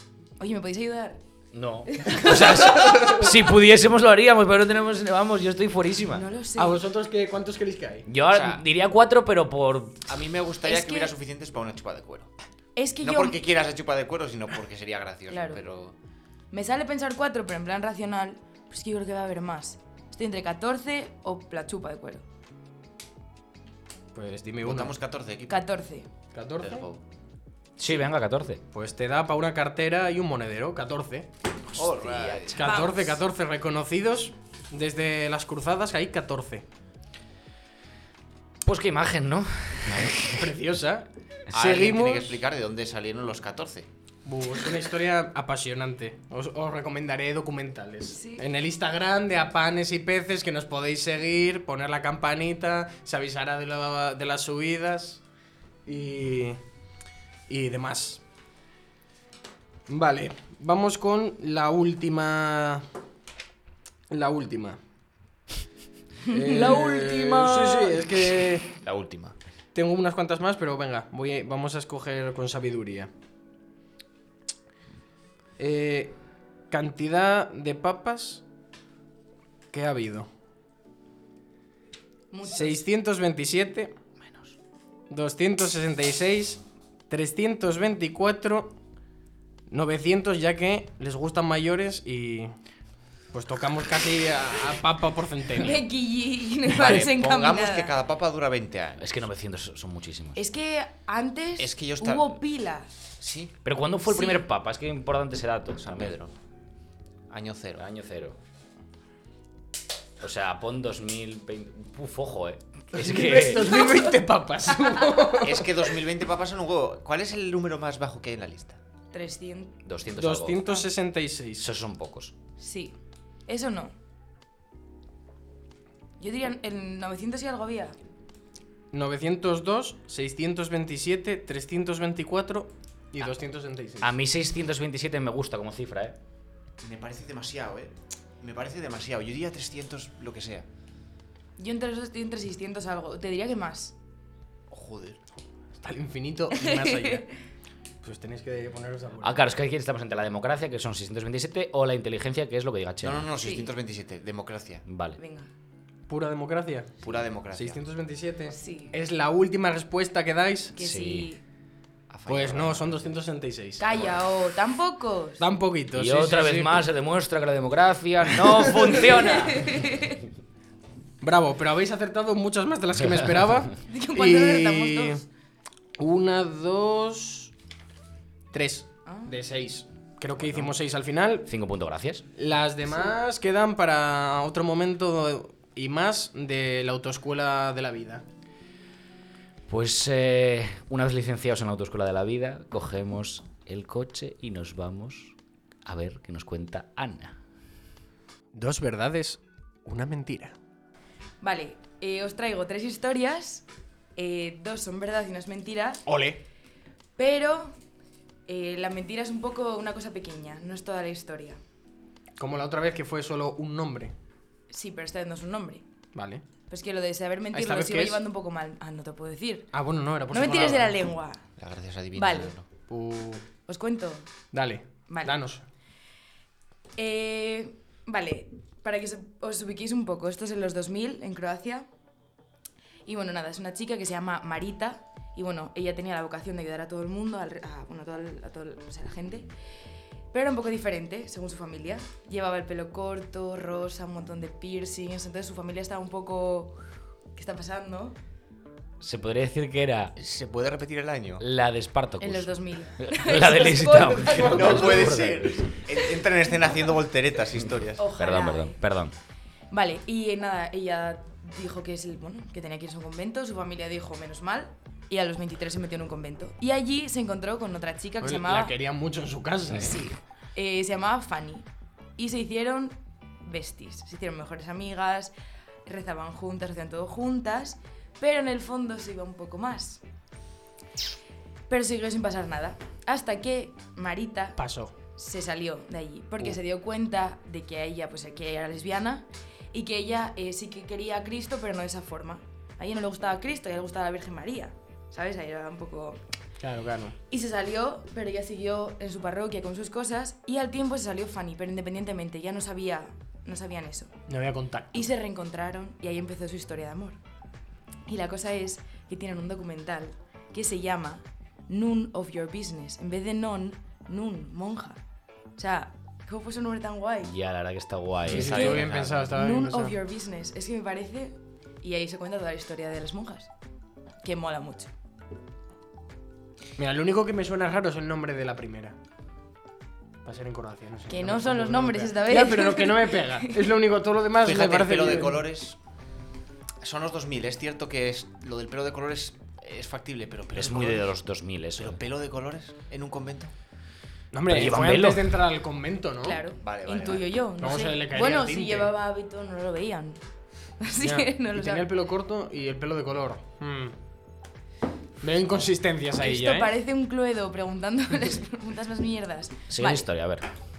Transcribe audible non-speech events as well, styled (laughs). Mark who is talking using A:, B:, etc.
A: Oye, ¿me podéis ayudar?
B: No.
C: O sea, si- si pudiésemos lo haríamos, pero no tenemos. Vamos, yo estoy fuerísima.
A: No lo sé.
D: ¿A vosotros qué, cuántos creéis que hay?
C: Yo
B: O sea-
C: diría cuatro, pero por.
B: A mí me gustaría
A: Es
B: que,
A: que-
B: hubiera suficientes para una chupa de cuero.
A: Es que
B: No
A: yo
B: porque quieras la chupa de cuero, sino porque sería gracioso.
A: Claro.
B: Pero.
A: me sale pensar cuatro, pero en plan racional, pues que yo creo que va a haber más. Estoy entre 14 o la chupa de cuero.
D: Pues dime uno.
B: Votamos 14 equipos. (clears throat)
A: 14.
D: 14.
C: Sí, venga, 14.
D: Pues te da para una cartera y un monedero, 14.
B: Hostia.
D: 14,
A: Vamos.
D: 14 reconocidos desde las cruzadas, hay 14.
B: (laughs)
C: Pues qué imagen, ¿no?
D: Preciosa.
B: Seguimos.
D: Seguimos.
B: Tiene que explicar de dónde salieron los 14.
D: Bu, es una historia apasionante. Os, os recomendaré documentales.
A: Sí.
D: En el Instagram de Apanes y Peces, que nos podéis seguir, poner la campanita, se avisará de, la- de las subidas y, y demás. Vale, vamos con la última. La última.
A: (laughs)
D: Eh,
A: La última.
D: Sí, sí, es que
B: La última.
D: tengo unas cuantas más, pero venga, voy, vamos a escoger con sabiduría. Eh, cantidad de papas que ha habido.
A: Muchas.
D: 627 266 324 900 ya que les gustan mayores y pues tocamos casi a, a papa por centeno.
A: Becky G, me
B: Vale,
A: parece
B: pongamos
A: encaminada.
B: que cada papa dura 20 años.
C: Es que 900 son
D: Eh,
C: muchísimos.
A: Es que antes
B: Es que yo estaba-
A: hubo pila.
B: Sí.
C: Pero ¿cuándo fue el
A: Sí.
C: primer papa? Es que importante ese dato.
B: San
C: también.
B: Pedro. Año cero.
C: Año cero. O sea, pon 2020. Uf, ojo, eh.
D: (laughs)
C: Es que.
D: 2020 papas.
B: Es que 2020 papas son un huevo. ¿Cuál es el número más bajo que hay en la lista?
A: 300.
C: 200. algo.
D: 266.
C: Esos son pocos.
A: Sí. Eso no. Yo diría el 900 y algo había.
D: 902, 627, 324 y
C: Ah.
D: 266.
C: A mí 627 me gusta como cifra, eh.
B: Me parece demasiado, ¿eh? Me parece demasiado. Yo diría 300, lo que sea.
A: Yo entre los dos estoy entre 600 algo. Te diría que más.
B: Joder.
D: Hasta el infinito y
C: (laughs)
D: más allá. Pues tenéis que poneros de acuerdo.
C: Ah, claro, es que aquí estamos entre la democracia, que son 627, o la inteligencia, que es lo que diga Che.
B: No, no, no, 627. Democracia.
C: Vale.
A: Venga.
D: Pura democracia.
B: Pura democracia.
D: 627.
A: Sí.
D: ¿Es la última respuesta que dais?
A: Que
C: Sí.
A: sí.
B: Ha fallado.
D: Pues no, son 266.
A: Calla, o tan pocos.
D: Dan poquitos.
C: Y
D: sí,
C: otra
D: sí,
C: vez
D: sí.
C: más se demuestra que la democracia
D: (laughs)
C: no funciona.
D: Bravo, pero habéis acertado muchas más de las que
C: (laughs)
D: me esperaba.
A: ¿Cuántas acertamos? Dos.
D: Una, dos. Tres.
A: Ah.
D: De seis. Creo que hicimos seis al final,
C: Cinco puntos, gracias.
D: Las demás quedan para otro momento y más de la autoescuela de la vida.
C: Pues eh, una vez licenciados en la autoescuela de la vida, cogemos el coche y nos vamos a ver qué nos cuenta Ana.
D: Dos verdades, una mentira.
A: Vale, eh, os traigo tres historias. Eh, dos son verdad y una es mentira.
D: Ole.
A: Pero eh, la mentira es un poco una cosa pequeña. No es toda la historia.
D: Como la otra vez que fue solo un nombre.
A: Sí, pero esta vez no es un nombre.
D: Vale.
A: Pues que lo de saber mentir
D: ¿Esta
A: lo
D: vez
A: sigo
D: qué es?
A: llevando un poco mal. Ah, no te puedo decir.
D: Ah, bueno, no, era por
A: No me tires de la
D: ley.
A: lengua.
B: La gracia es adivina.
A: Vale.
B: pero no.
A: Os cuento.
D: dale.
A: Vale.
D: Danos.
A: Eh, vale, para que os- os ubiquéis un poco, esto es en los 2000, en Croacia. Y bueno, nada, es una chica que se llama Marita. Y bueno, ella tenía la vocación de ayudar a todo el mundo, al re- a, bueno, a toda, el- a todo el- o sea, a la gente. Pero era un poco diferente, según su familia. Llevaba el pelo corto, rosa, un montón de piercings. Entonces su familia estaba un poco... ¿Qué está pasando?
C: Se podría decir que era
B: ¿Se puede repetir el (laughs) año?
C: la de Spartacus.
A: En los 2000.
C: La de Lazy Town.
B: No puede ser. En- Entra en escena haciendo volteretas, (laughs) historias.
A: Ojalá.
C: Perdón, perdón, perdón.
A: Vale, y eh, nada, ella dijo que, es el, bueno, que tenía que irse a un convento, su familia dijo menos mal, y a los 23 se metió en un convento. Y allí se encontró con otra chica que
D: Pues
A: se
D: La
A: llamaba,
D: querían mucho en su casa.
A: eh, se llamaba Fanny. Y se hicieron besties, se hicieron mejores amigas, rezaban juntas, hacían todo juntas, pero en el fondo se iba un poco más. Pero siguió sin pasar nada, hasta que Marita
D: Pasó.
A: se salió de allí porque se dio cuenta de que ella pues que era lesbiana y que ella eh, sí que quería a Cristo pero no de esa forma a ella no le gustaba Cristo a ella le gustaba la Virgen María sabes ahí era un poco
D: Claro, claro.
A: y se salió pero ella siguió en su parroquia con sus cosas y al tiempo se salió Fanny pero independientemente ya no sabía no sabían eso
D: No había contacto.
A: y se reencontraron y ahí empezó su historia de amor. Y la cosa es que tienen un documental que se llama Nun of Your Business. En vez de non, nun, monja. O sea, ¿cómo fue un nombre tan guay?
C: Ya, la verdad que está guay. ¿eh?
D: Sí, sí,
C: esa
D: estaba
C: idea.
D: bien pensado, estaba bien
A: Nun
D: pensado.
A: of Your Business. Es que me parece... Y ahí se cuenta toda la historia de las monjas. Que mola mucho.
D: Mira, lo único que me suena raro es el nombre de la primera. Va a ser en Croacia, no sé.
A: Que
D: me-
A: no son los
D: me
A: nombres
D: pega.
A: esta vez.
D: Ya, pero lo que no me
A: (laughs)
D: pega. Es lo único, todo lo demás me
B: Fíjate, el
D: parece
B: pelo de
D: bien.
B: colores. Son los 2000. Es cierto que es, lo del pelo de colores es factible, pero pelo
C: Es
B: de
C: muy de
B: colores-
C: los 2000 eso.
B: Pero pelo de colores en un convento.
D: No, hombre,
C: Pero llevan
D: fue
C: velo.
D: antes de entrar al convento, ¿no?
A: Claro, (laughs)
B: Vale, vale,
A: intuyo
B: vale.
A: yo. No
D: Vamos
A: sé.
D: a ver, le caería
A: bueno,
D: el
A: si
D: tinte.
A: llevaba hábito no lo veían. (laughs) Así
D: Ya,
A: que no
D: y tenía
A: lo
D: el
A: saben.
D: pelo corto y el pelo de color. Mm. Veo inconsistencias ahí
A: Esto
D: ya, ¿eh?
A: parece un cluedo preguntándoles (laughs) preguntas más mierdas.
C: Sigue la
A: Vale.
C: historia, a ver.